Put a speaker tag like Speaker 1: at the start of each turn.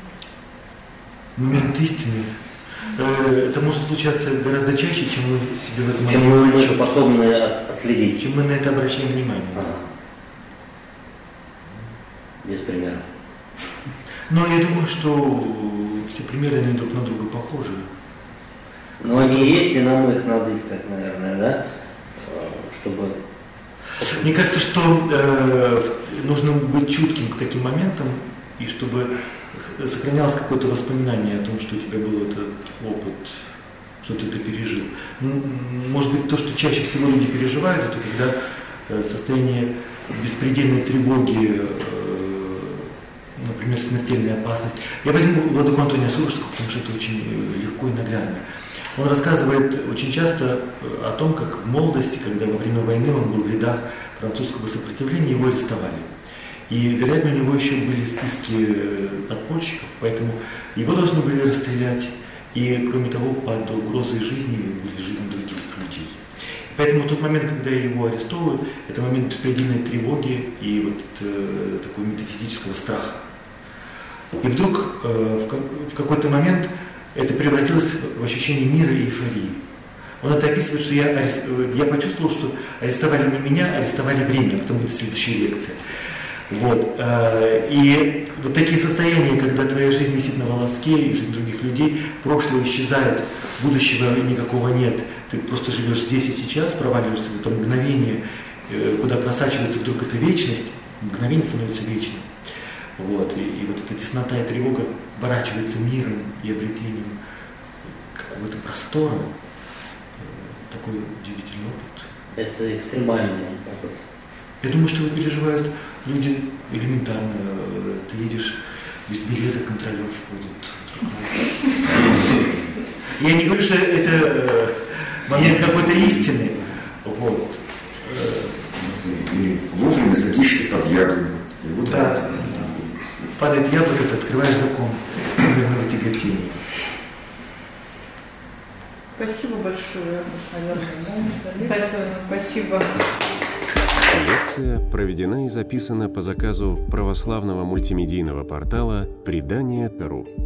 Speaker 1: Момент истины. э, Это может случаться гораздо чаще, чем мы себе в этом
Speaker 2: Чем мы,
Speaker 1: отчет-
Speaker 2: способны от- отследить.
Speaker 1: чем мы на это обращаем внимание.
Speaker 2: Ага. Без примера.
Speaker 1: Но я думаю, что все примеры они друг на друга похожи.
Speaker 2: Но они есть, и нам их надо искать, наверное, да? Э, Чтобы...
Speaker 1: Мне кажется, что э, нужно быть чутким к таким моментам, и чтобы сохранялось какое-то воспоминание о том, что у тебя был этот опыт, что ты это пережил. Может быть, то, что чаще всего люди переживают, это когда э, состояние беспредельной тревоги, э, например, смертельная опасность. Я возьму Владыку Антония Сурожского, потому что это очень э, легко и наглядно. Он рассказывает очень часто э, о том, как в молодости, когда во время войны он был в рядах французского сопротивления, его арестовали. И, вероятно, у него еще были списки э, подпольщиков, поэтому его должны были расстрелять. И, кроме того, под угрозой жизни были жизни других людей. Поэтому тот момент, когда его арестовывают, это момент беспредельной тревоги и вот э, такого метафизического страха. И вдруг э, в, ка- в какой-то момент это превратилось в ощущение мира и эйфории. Он это описывает, что я, я почувствовал, что арестовали не меня, арестовали время, потом будет следующая лекция. Вот. э, И вот такие состояния, когда твоя жизнь висит на волоске, и жизнь других людей, прошлое исчезает, будущего никакого нет, ты просто живешь здесь и сейчас, проваливаешься в это мгновение, э, куда просачивается вдруг эта вечность, мгновение становится вечным. Вот. И, и вот эта теснота и тревога оборачивается миром и обретением какого-то простора. Э, Такой удивительный опыт.
Speaker 2: Это экстремальный опыт.
Speaker 1: Я думаю, что его переживают люди элементарно. Э, Ты едешь без билета, контролер входит. Я не говорю, что это э, момент какой-то истины. Вот.
Speaker 3: Или вовремя садишься под яблоню.
Speaker 1: Да. Падает яблоко, ты открываешь закон всемирного тяготения.
Speaker 4: Спасибо большое, наверное. Спасибо.
Speaker 5: Лекция проведена и записана по заказу православного мультимедийного портала «Предание.ру».